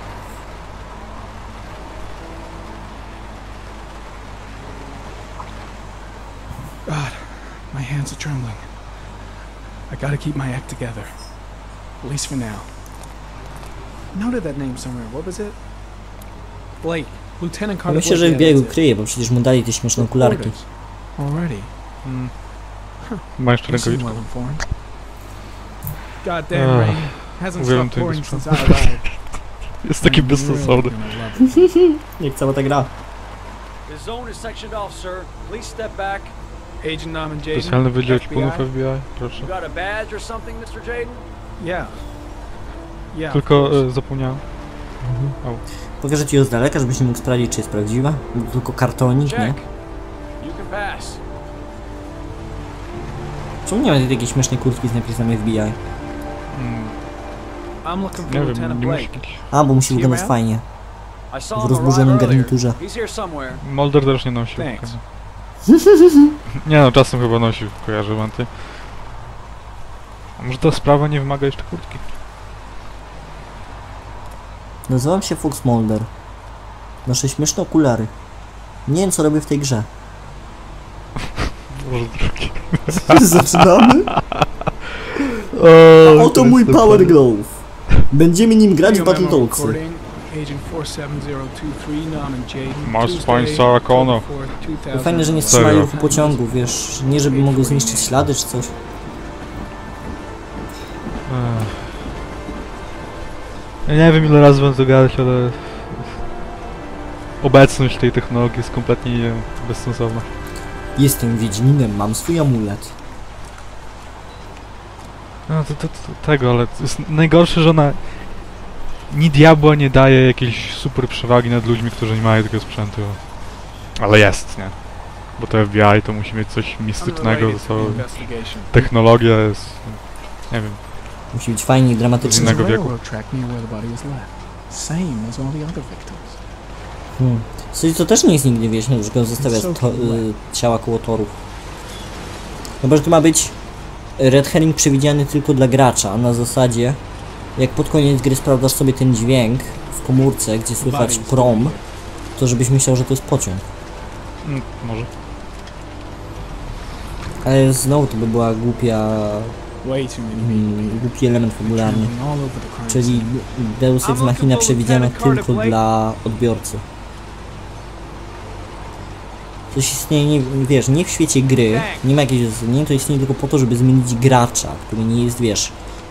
keep my act together. At least for now. Noted that name somewhere. What was it? Blake. Lieutenant Carter Myślę, że w biegu kryje, bo przecież mu dali te śmieszne okularki. Already. Mm. Ma jeszcze rękawiczkę. well informed. God damn Ach, rain. Hasn't uwielbiam stopped tego pouring sprzętu. since I arrived. Jest taki bezsensowny. Jak cała ta gra. The zone is sectioned off, sir. Please step back. Agent Norman Jaden. Specjalny wydział ekwipunów FBI, proszę. You got a badge or something, Mr. Jaden? Yeah. Yeah. Tylko e, zapomniałem. Pokażę ci ją z daleka, żebyś nie mógł sprawdzić, czy jest prawdziwa. Tylko kartonik, nie? Check. You can pass. Czemu nie ma tej takiej śmiesznej kurtki z napisem FBI? Mm, I'm looking for nie wiem, Lieutenant nie Blake. A, bo musi wyglądać fajnie. I W saw him rozburzonym arrive earlier. garniturze. He's here somewhere. Mulder też nie nosił. Thanks. Nie no, czasem chyba nosił, kojarzę manty. A może ta sprawa nie wymaga jeszcze kurtki? Nazywam się Fox Mulder. Noszę śmieszne okulary. Nie wiem, co robię w tej grze. Może drugi. Zaczynamy? A oto mój Power Glove. Będziemy nim grać w Battletoadsy. recording, Agent 47023 Norman Jaden. Masz państwa Kono. October 4th, To fajne, że nie 2000. wstrzymają Serio? ruchu pociągu, wiesz, nie żeby mogły zniszczyć ślady czy coś. Nie wiem ile razy będę to gadać, ale... Obecność tej technologii jest kompletnie wiem, bezsensowna. Jestem Wiedźminem, mam swój amulet. No to, to, to tego, ale to jest najgorsze, że ona... Ni diabła nie daje jakiejś super przewagi nad ludźmi, którzy nie mają tego sprzętu. Ale jest, nie? Bo to FBI to musi mieć coś mistycznego ze sobą. Technologia jest... Nie wiem. Musi być fajnie i dramatycznie. innego There's a wieku. Hmm. Sensie to też nie jest nigdy wieśne, że go zostawia to, y, ciała koło torów. Chyba, że to ma być red herring przewidziany tylko dla gracza, a na zasadzie jak pod koniec gry sprawdzasz sobie ten dźwięk w komórce, gdzie słychać prom, to żebyś myślał, że to jest pociąg. Mm, może. Ale znowu to by była głupia, mm, głupi element fabularny. Over the crime Czyli. Deus Ex Machina przewidziane tylko dla odbiorcy. Coś istnieje, nie, wiesz, nie w świecie gry, nie ma jakiegoś uzasadnienia, to istnieje tylko po to, żeby zmienić gracza, który nie jest, wiesz,